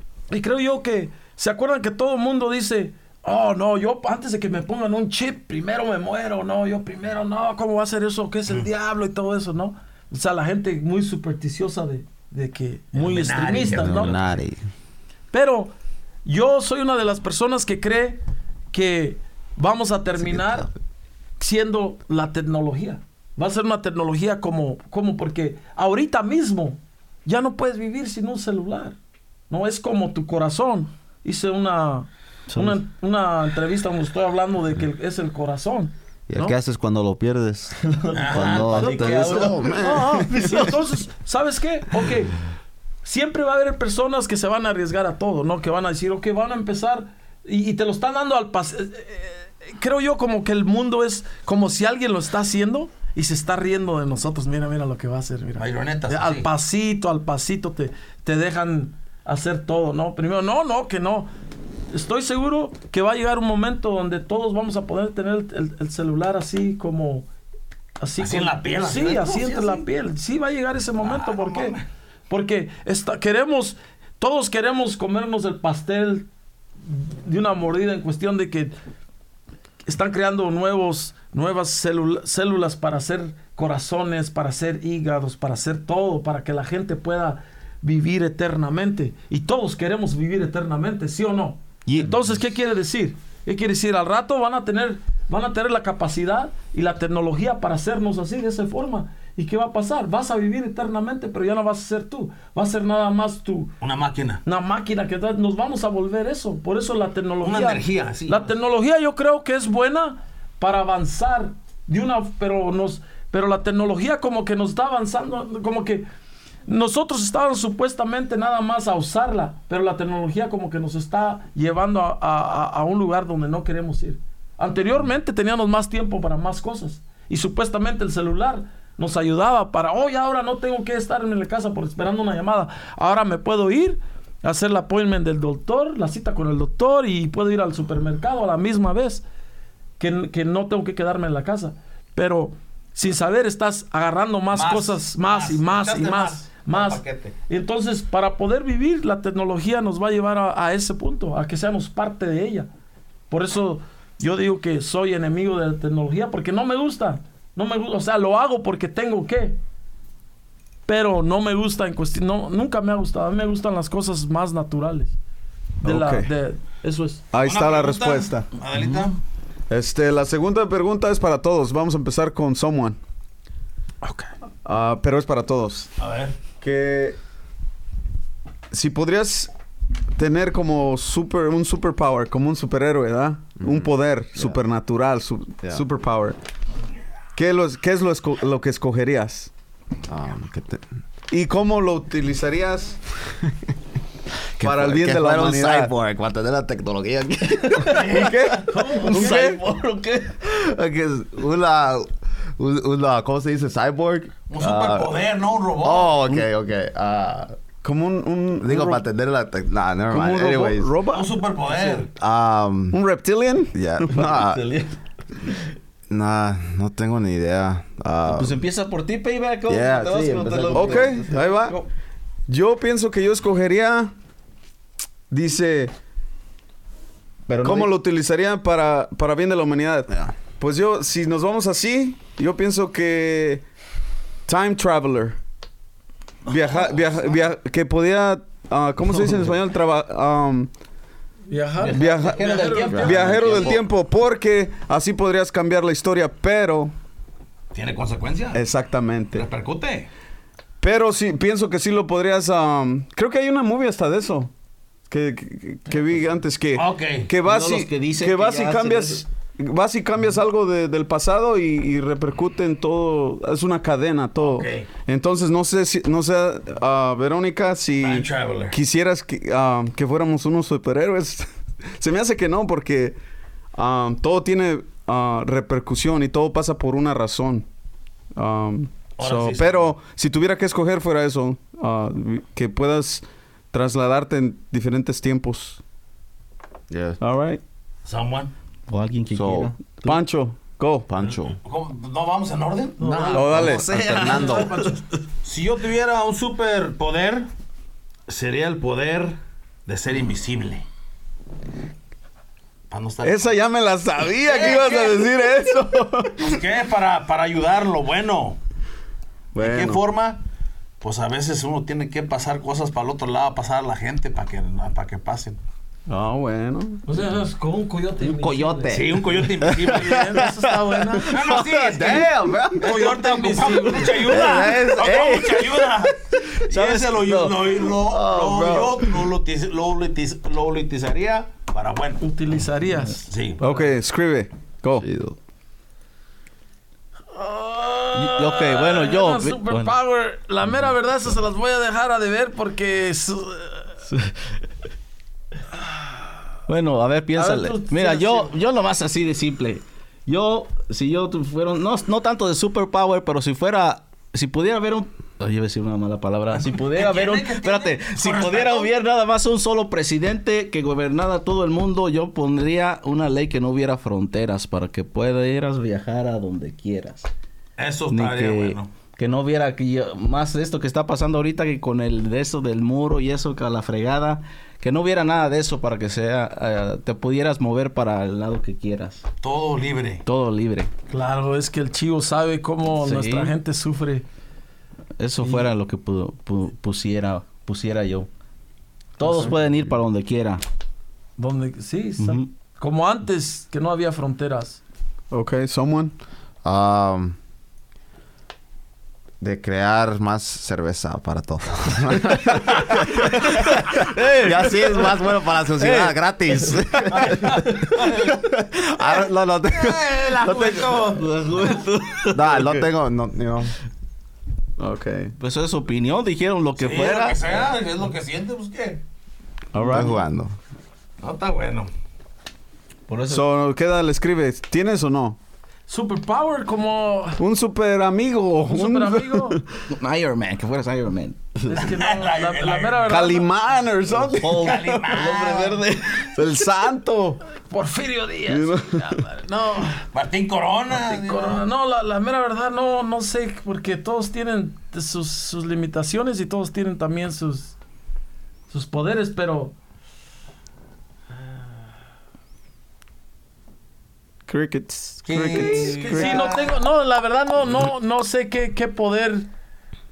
y creo yo que, ¿se acuerdan que todo el mundo dice, oh, no, yo antes de que me pongan un chip, primero me muero, no, yo primero, no, ¿cómo va a ser eso? ¿Qué es el diablo y todo eso, no? O sea, la gente muy supersticiosa de, de que, muy extremistas, ¿no? Pero yo soy una de las personas que cree que vamos a terminar siendo la tecnología. Va a ser una tecnología como, como porque ahorita mismo ya no puedes vivir sin un celular. No es como tu corazón. Hice una, una, una entrevista donde estoy hablando de que es el corazón. ¿Y ¿no? qué haces cuando lo pierdes? cuando Así te dices, "Oh, man". Ah, ah, sí, entonces, ¿sabes qué? Ok, siempre va a haber personas que se van a arriesgar a todo, ¿no? Que van a decir, ok, van a empezar y, y te lo están dando al pas... eh, eh, Creo yo como que el mundo es como si alguien lo está haciendo y se está riendo de nosotros. Mira, mira lo que va a hacer. Mira. Al pasito, al pasito te, te dejan hacer todo, ¿no? Primero, no, no, que no. Estoy seguro que va a llegar un momento donde todos vamos a poder tener el, el- el celular así como... Así, Así en la piel, Sí, así Sí, entre así. la piel. Sí, va a llegar ese momento. Ah, ¿Por qué? Porque está, queremos, todos queremos comernos el pastel de una mordida en cuestión de que están creando nuevos, nuevas célula- células para hacer corazones, para hacer hígados, para hacer todo, para que la gente pueda vivir eternamente. Y todos queremos vivir eternamente, ¿sí o no? Y- Entonces, ¿qué quiere decir? ¿Qué quiere decir? Al rato van a tener, van a tener la capacidad y la tecnología para hacernos así, de esa forma. ¿Y qué va a pasar? Vas a vivir eternamente, pero ya no vas a ser tú. Va a ser nada más tú Una máquina. una máquina que nos vamos a volver eso. Por eso la tecnología. Una energía, sí. La tecnología yo creo que es buena para avanzar de una, pero nos, pero la tecnología como que nos está avanzando, como que nosotros estábamos supuestamente nada más a usarla, pero la tecnología como que nos está llevando a, a- a- un lugar donde no queremos ir. Anteriormente teníamos más tiempo para más cosas y supuestamente el celular nos ayudaba para, hoy ahora no tengo que estar en la casa por esperando una llamada, ahora me puedo ir a hacer la appointment del doctor, la cita con el doctor y puedo ir al supermercado a la misma vez que, que no tengo que quedarme en la casa. Pero sin saber estás agarrando más, Más, cosas, más, más, y más y más, más, paquete. Entonces, para poder vivir, la tecnología nos va a llevar a, a ese punto, a que seamos parte de ella. Por eso yo digo que soy enemigo de la tecnología, porque no me gusta. No me gusta, o sea, lo hago porque tengo que. Pero no me gusta en cuestión, no, nunca me ha gustado. A mí me gustan las cosas más naturales. De la, Ok. de, eso es. Ahí está la respuesta. Adelita. Este, la segunda pregunta es para todos. Vamos a empezar con someone. Ah, pero es para todos. A ver. Que si podrías tener como super un superpower, como un superhéroe, ¿verdad? Un poder supernatural, su- Yeah. superpower. ¿Qué, los- qué es lo, lo que escogerías? Um, que te- ¿Y cómo lo utilizarías para el bien de la fuera un humanidad? cyborg para tener la tecnología aquí. ¿Un qué? ¿Un ¿Un cyborg o qué? Una, un- una, ¿cómo se dice? Cyborg. Un Ah, superpoder, no un robot. oh, ok, ok. Ah, Como un, un- digo, un para tener la. Nah, never como mind. un Anyways. robot. Un superpoder. Um, ¿Un reptilian? yeah. Nah, nah, no tengo ni idea. Ah, Pues empieza por ti, payback. ¿cómo Yeah, te sí, Ok, ahí va. Yo pienso que yo escogería. Dice. Pero no ¿Cómo lo utilizaría para, para bien de la humanidad? yeah. Pues yo, si nos vamos así, yo pienso que. Time Traveler. Viaja, viaja, viaja- que podía. ah, ¿Cómo se dice en español? Traba, um, Viajar. viaja- Viajero del tiempo. viajero del tiempo, porque así podrías cambiar la historia, pero. ¿Tiene consecuencias? Exactamente. Repercute. Pero sí, pienso que sí lo podrías. um, creo que hay una movie hasta de eso. Que, que, que vi antes que. Ok. Que vas No y, los que que vas y cambias. Vas y cambias algo de- del pasado y, y repercute en todo. Es una cadena, todo. Entonces, no sé si. No sé, ah, Verónica, si. Quisieras que, ah, que fuéramos unos superhéroes. Se me hace que no, porque ah, todo tiene repercusión y todo pasa por una razón. Um, so, sí, pero si tuviera que escoger fuera eso, que puedas trasladarte en diferentes tiempos. Yeah. All right. Someone. O alguien que So, quiera. Pancho, go. Pancho. ¿Cómo? ¿No vamos en orden? No, dale. Alternando. Si yo tuviera un superpoder, sería el poder de ser invisible. No estar... Esa ya me la sabía que ibas a decir eso. Pues, ¿Qué? Para, para ayudar lo bueno. ¿De qué forma? Pues a veces uno tiene que pasar cosas para el otro lado, pasar a la gente para que, para que pasen. Ah, bueno. O sea, es como un coyote. Un coyote. Sí, un coyote invisible. Eso está buena. Ah, no, sí, es Damn, bro. un coyote invisible. mucha ayuda. Es- mucha ayuda. Y ¿Sabes? ese lo, No. lo, lo, Oh, lo- lo, utiz- lo, utiz- lo utilizaría para bueno. Utilizarías. Sí. Ok, escribe. Go. Chido. Ok, bueno, yo- Una vi- Superpower. La mera verdad, eso se las voy a dejar a deber porque. su- Bueno, a ver, piénsale. A ver, tú, Mira, sí, yo, sí. yo nomás así de simple. Yo, si yo fuera, no, no tanto de superpower, pero si fuera, si pudiera haber un, Ay, iba a decir una mala palabra, si pudiera ¿Qué haber un, espérate, si pudiera haber nada más un solo presidente que gobernara todo el mundo, yo pondría una ley que no hubiera fronteras para que pudieras viajar a donde quieras. Eso estaría que, bueno. que no hubiera que más de esto que está pasando ahorita que con el de eso del muro y eso que a la fregada que no hubiera nada de eso para que sea eh, te pudieras mover para el lado que quieras Todo libre. todo libre Claro, es que el chivo sabe cómo Sí. nuestra gente sufre. eso fuera lo que pu- pu- pusiera pusiera yo todos pueden ir para donde quiera Donde, sí, como antes, que no había fronteras. Ok, someone. Um, de crear más cerveza para todos. y así es más bueno para la sociedad, gratis. Ah, no, no tengo. no tengo. No, no tengo. No, no. Ok. pues eso es su opinión dijeron lo que Sí, fuera Lo que sea, es lo que siente, pues qué. All Estoy right. jugando. No está bueno. por eso So, ¿qué edad le escribes? ¿Tienes o no? Superpower, como Un super amigo. un super amigo. Iron Man que fueras Iron Man Es que no, la, la mera verdad. Calimán or something. Hulk, el hombre verde El santo. Porfirio Díaz. Ya, madre, No. Martín Corona. Martín. Corona. No, la, la mera verdad no, no sé, porque todos tienen sus, sus limitaciones y todos tienen también sus, sus poderes, pero Crickets. ¿Qué? Crickets. Sí, sí, no tengo, no, la verdad no, no, no sé qué, qué poder,